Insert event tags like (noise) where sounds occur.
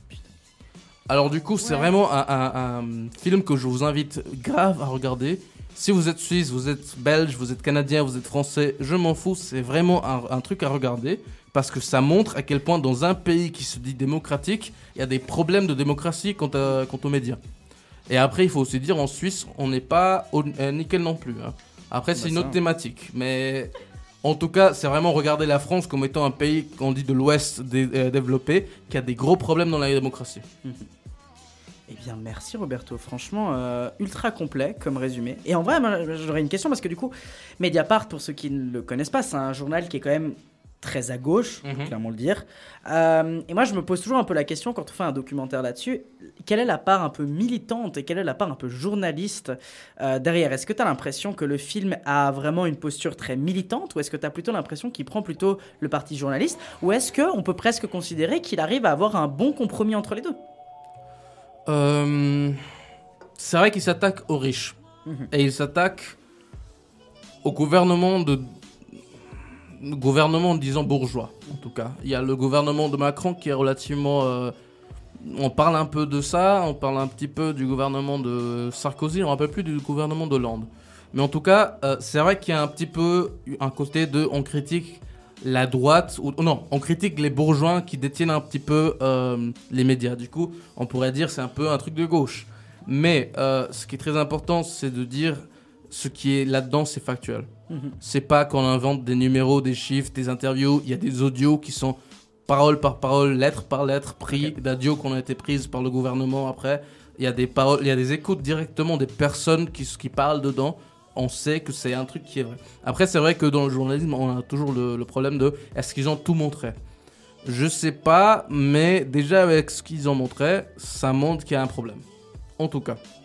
Alors du coup, c'est Ouais. vraiment un, un- un film que je vous invite grave à regarder. Si vous êtes suisse, vous êtes belge, vous êtes canadien, vous êtes français, je m'en fous, c'est vraiment un, un truc à regarder parce que ça montre à quel point dans un pays qui se dit démocratique, il y a des problèmes de démocratie quant, à- quant aux médias. Et après, il faut aussi dire en Suisse, on n'est pas au, euh, nickel non plus. hein. Après, c'est Bah, une autre thématique, mais en tout cas, c'est vraiment regarder la France comme étant un pays qu'on dit de l'Ouest dé- euh, développé, qui a des gros problèmes dans la démocratie. (laughs) Eh bien, merci Roberto. Franchement, euh, ultra complet comme résumé. Et en vrai, j'aurais une question parce que du coup, Mediapart, pour ceux qui ne le connaissent pas, c'est un journal qui est quand même très à gauche, Mhm. clairement le dire. Euh, et moi, je me pose toujours un peu la question quand on fait un documentaire là-dessus quelle est la part un peu militante et quelle est la part un peu journaliste euh, derrière? Est-ce que tu as l'impression que le film a vraiment une posture très militante ou est-ce que tu as plutôt l'impression qu'il prend plutôt le parti journaliste Ou est-ce qu'on peut presque considérer qu'il arrive à avoir un bon compromis entre les deux? Euh, c'est vrai qu'il s'attaque aux riches. Mhm. Et il s'attaque au gouvernement de. Gouvernement, disons, bourgeois, en tout cas. Il y a le gouvernement de Macron qui est relativement euh, on parle un peu de ça, on parle un petit peu du gouvernement de Sarkozy, on ne rappelle plus du gouvernement d'Hollande. Mais en tout cas, euh, c'est vrai qu'il y a un petit peu un côté de on critique la droite, ou non, on critique les bourgeois qui détiennent un petit peu euh, les médias. Du coup, on pourrait dire c'est un peu un truc de gauche. Mais ce qui est très important, c'est de dire ce qui est là-dedans, c'est factuel. Mhm. C'est pas qu'on invente des numéros, des chiffres, des interviews. Il y a des audios qui sont parole par parole, lettre par lettre, pris d'audios qui ont été prises par le gouvernement après. Il y a des paroles, il y a des écoutes directement des personnes qui, qui parlent dedans. On sait que c'est un truc qui est vrai. Après, c'est vrai que dans le journalisme, on a toujours le, le problème de est-ce qu'ils ont tout montré? Je sais pas, mais déjà avec ce qu'ils ont montré, ça montre qu'il y a un problème. En tout cas.